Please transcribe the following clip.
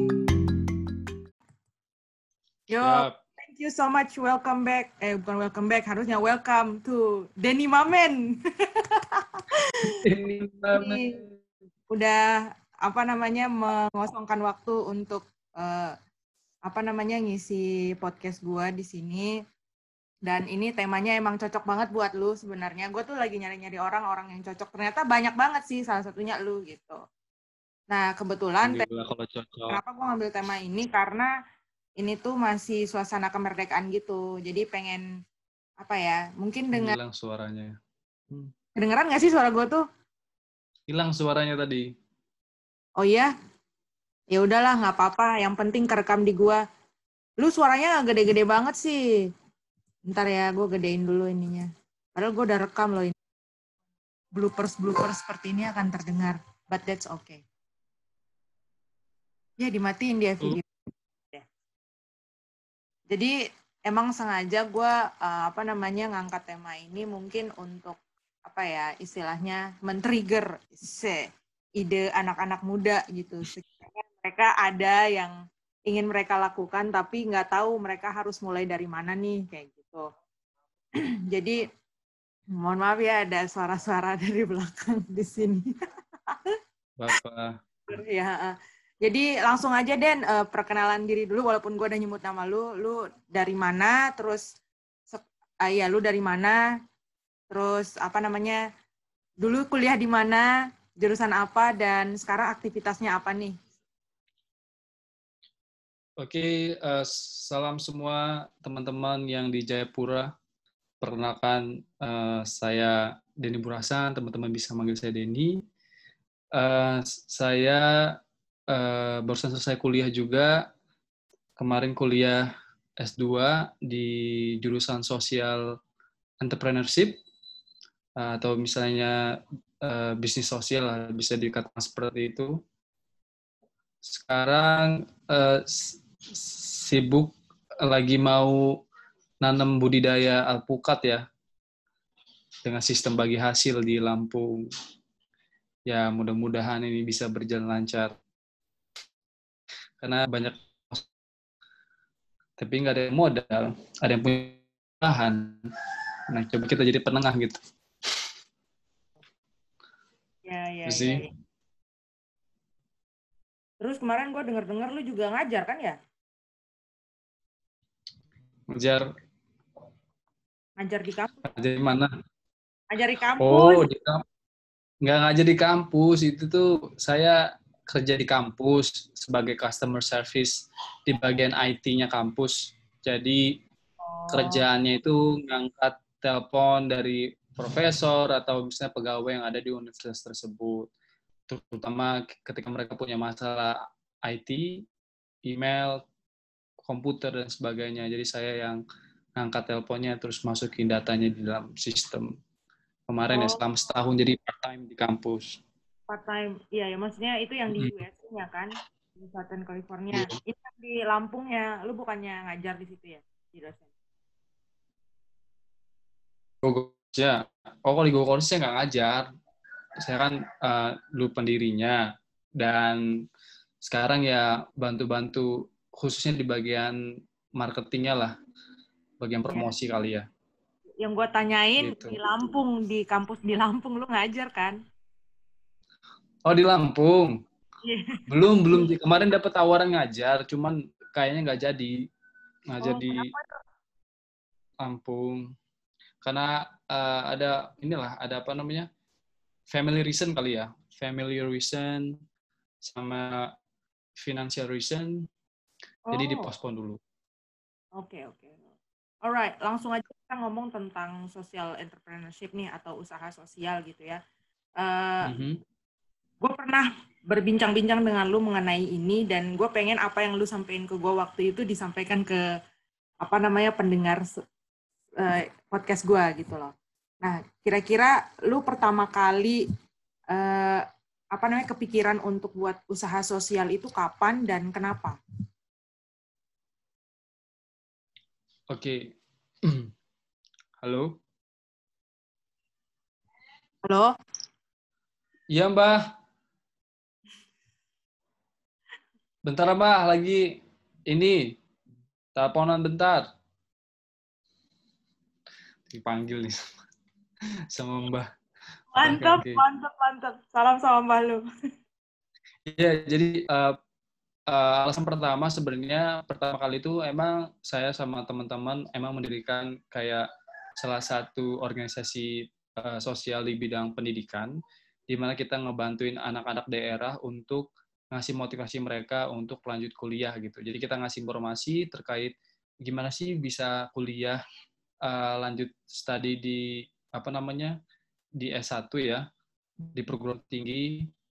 Yo, thank you so much. Welcome back. Eh, bukan welcome back, harusnya welcome to Denny Mamen. Ini Ini udah apa namanya mengosongkan waktu untuk eh, apa namanya ngisi podcast gua di sini. Dan ini temanya emang cocok banget buat lu sebenarnya. Gue tuh lagi nyari-nyari orang-orang yang cocok. Ternyata banyak banget sih salah satunya lu gitu. Nah, kebetulan kalau cocok. kenapa gue ngambil tema ini karena ini tuh masih suasana kemerdekaan gitu. Jadi pengen apa ya? Mungkin dengan Hilang suaranya. kedengeran nggak sih suara gue tuh? Hilang suaranya tadi. Oh iya? Ya udahlah, nggak apa-apa. Yang penting kerekam di gua. Lu suaranya gede-gede banget sih. Ntar ya, gue gedein dulu ininya. Padahal gue udah rekam loh ini. Bloopers-bloopers seperti ini akan terdengar. But that's okay. Ya, dimatiin dia video. Ya. Jadi, emang sengaja gue, apa namanya, ngangkat tema ini mungkin untuk, apa ya, istilahnya, men-trigger se ide anak-anak muda gitu. Sekiranya mereka ada yang ingin mereka lakukan, tapi nggak tahu mereka harus mulai dari mana nih, kayak gitu. Jadi, mohon maaf ya ada suara-suara dari belakang di sini. Bapak. ya, jadi langsung aja Den, eh, perkenalan diri dulu, walaupun gue udah nyebut nama lu, lu dari mana, terus, sek- ah, iya lu dari mana, terus apa namanya, dulu kuliah di mana, jurusan apa, dan sekarang aktivitasnya apa nih? Oke, eh, salam semua teman-teman yang di Jayapura. Perkenalkan, eh, saya Denny Burasan, teman-teman bisa manggil saya Denny. Eh, saya eh, barusan selesai kuliah juga. Kemarin kuliah S2 di jurusan Sosial Entrepreneurship, eh, atau misalnya eh, bisnis sosial, bisa dikatakan seperti itu. Sekarang s- sibuk lagi mau nanam budidaya alpukat ya dengan sistem bagi hasil di Lampung. Ya mudah-mudahan ini bisa berjalan lancar. Karena banyak tapi nggak ada yang modal, ada yang punya bahan. Nah coba kita jadi penengah gitu. Ya, ya, sih. ya, ya. Terus kemarin gue denger-dengar lu juga ngajar kan ya? Ngejar Ngajar di kampus. ngajar di mana? Ngajar di kampus. Oh, di kampus. Nggak ngajar di kampus. Itu tuh saya kerja di kampus sebagai customer service di bagian IT-nya kampus. Jadi Oh. kerjaannya itu ngangkat telepon dari profesor atau misalnya pegawai yang ada di universitas tersebut. Terutama ketika mereka punya masalah IT, email, komputer, dan sebagainya. Jadi saya yang ngangkat teleponnya terus masukin datanya di dalam sistem. Kemarin ya Oh. selama setahun jadi part time di kampus. part time. Iya ya, maksudnya itu yang di Mm. US-nya kan, di Southern California. Iya. Itu di Lampungnya, lu bukannya ngajar di situ ya? Di dosen. Ya. Oh kalau di Go College saya nggak ngajar. Saya kan eh, dulu pendirinya dan sekarang ya bantu-bantu khususnya di bagian marketingnya lah, bagian promosi kali ya. Yang gue tanyain Gitu. di Lampung, di kampus di Lampung lu ngajar kan? Oh di Lampung. Iya. Belum belum kemarin dapat tawaran ngajar, cuman kayaknya nggak jadi ngajar Oh, di Lampung. Karena eh, ada inilah ada apa namanya family reason kali ya, family reason sama financial reason. Jadi Oh, dipospon dulu. Oke, oke. Alright, langsung aja kita ngomong tentang social entrepreneurship nih atau usaha sosial gitu ya. Eh, Mhm. gue pernah berbincang-bincang dengan lu mengenai ini dan gue pengen apa yang lu sampaikan ke gue waktu itu disampaikan ke apa namanya pendengar eh, podcast gue gitu loh. Nah, kira-kira lu pertama kali eh, apa namanya kepikiran untuk buat usaha sosial itu kapan dan kenapa? Oke. Halo. Halo? Iya, Mbah. Bentar, Mbah, lagi ini teleponan bentar. Dipanggil nih sama Mbah. Mantap, Oke, oke. mantap, mantap. Salam sama Mbah lu. Iya, jadi uh, uh, alasan pertama sebenarnya pertama kali itu emang saya sama teman-teman emang mendirikan kayak salah satu organisasi uh, sosial di bidang pendidikan, di mana kita ngebantuin anak-anak daerah untuk ngasih motivasi mereka untuk lanjut kuliah gitu. Jadi kita ngasih informasi terkait gimana sih bisa kuliah uh, lanjut studi di apa namanya di S1 ya di perguruan tinggi